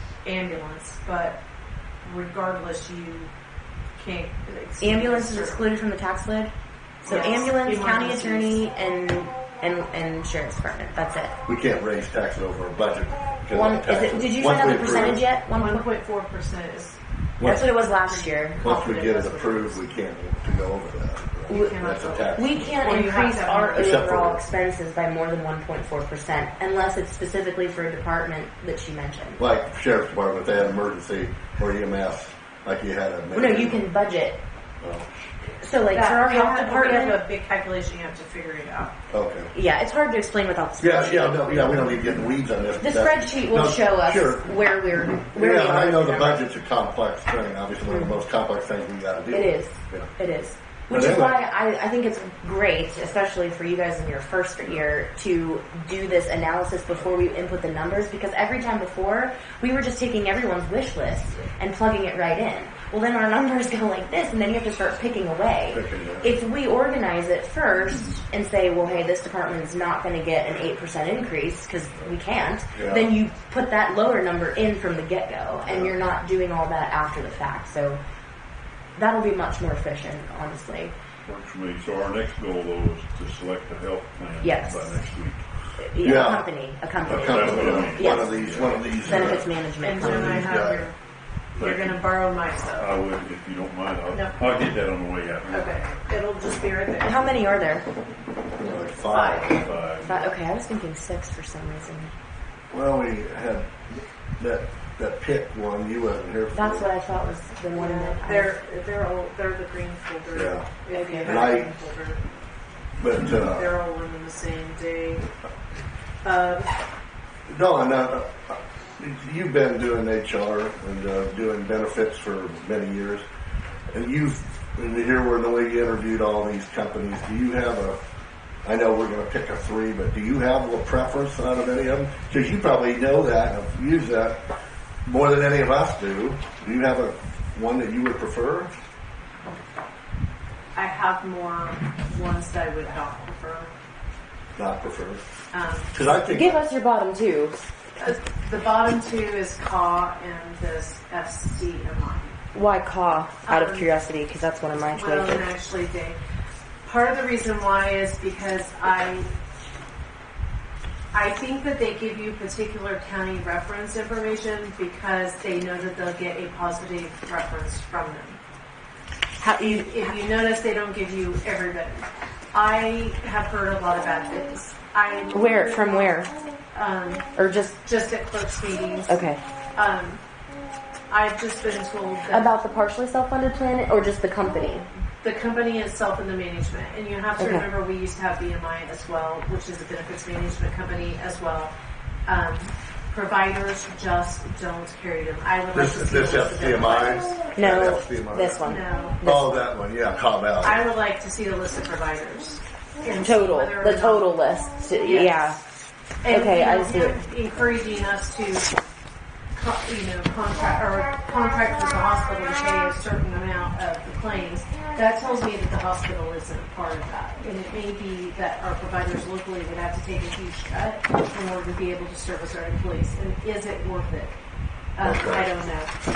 ambulance, but regardless, you can't. exceed ambulance is certain- excluded from the tax lid. So Yes. ambulance, county Emergencies. attorney, and and and insurance department. That's it. We can't raise taxes over our budget. because of One the is it? taxes. Did you Once find we out the approve- percentage yet? One. One point- point four percent is. That's what it was last year. Once we get it approved, we can't to go over that. We- That's a tax. We Or can't you have increase to- our Except for- overall expenses by more than 1.4% unless it's specifically for a department that you mentioned. Like sheriff's department, they had emergency or EMS, like you had a. Well, no, you can budget. Oh, So like for our That- health that- we department, have a big calculation, you have to figure it out. Okay. yeah, it's hard to explain without the Yeah, spreadsheet. yeah, no, yeah, we don't need to get in the weeds on this. The but that's- spreadsheet will no, show us Sure. where we're where Yeah, we are. I know the with our- budget's a complex thing, obviously one of the most complex things we gotta do. It is. Yeah. It is. But Which is anyway. why I, I think it's great, especially for you guys in your first year, to do this analysis before we input the numbers because every time before, we were just taking everyone's wish list and plugging it right in. Well, then our numbers go like this, and then you have to start picking away. Picking away. If we organize it first and say, well, hey, this department is not going to get an 8% increase because we can't, Yeah. then you put that lower number in from the get go, and you're not doing all that after the fact. So That'll be much more efficient, honestly. Works for me. So our next goal though is to select a health plan Yes. by next week. Yeah. A company, a company. A company, That's what I mean. one of these, one of these. uh, Benefits And management. Jen, I have your, you're Thank you. gonna borrow my stuff. I would, if you don't mind, I'll, No. I'll get that on the way out. Okay, it'll just be right there. How many are there? you know, like Five. Five. Five. Okay, I was thinking six for some reason. Well, we had that, that pick one, you wasn't here for. That's what I thought was the one that I They're they're all they're the green folder. Yeah. If you Okay. have And I- green folder, But, uh, they're all in the same day. Um, no, and, uh, you've been doing HR and, uh, doing benefits for many years. And you've, and here we're in the way you interviewed all these companies. Do you have a, I know we're gonna pick a three, but do you have a preference out of any of them? Cause you probably know that and have used that more than any of us do. Do you have a, one that you would prefer? I have more ones that I would not prefer. Not prefer? Um, Cause I think. Give us your bottom two. uh, the bottom two is CAW and this FCMI. Why caw? Out of Um, curiosity, because that's one of my Well, and choices. actually, Dave, part of the reason why is because I, I think that they give you particular county reference information because they know that they'll get a positive reference from them. How, you, If you notice, they don't give you everybody. I have heard a lot of bad things. I where? From where? Um, Or just just at clerks meetings. okay? Um, I've just been told that About the partially self-funded plan, or just the company? the company itself and the management. And you have to Okay. remember we used to have BMI as well, which is a benefits management company as well. Um, providers just don't carry them. I would This like to is see this a list of them. FDMI? No, That's FDMI. this one. No. Oh, that one, yeah, Cobb Valley. I would like to see the list of providers. and see Total, whether or the not- total list. Yeah. And, Okay, you know, I see it. him Encouraging us to, co- you know, contract or contract with the hospital to pay a certain amount of the claims. That tells me that the hospital isn't a part of that, and it may be that our providers locally would have to take a huge cut in order to be able to service our employees. And is it worth it? Um, Okay. I don't know.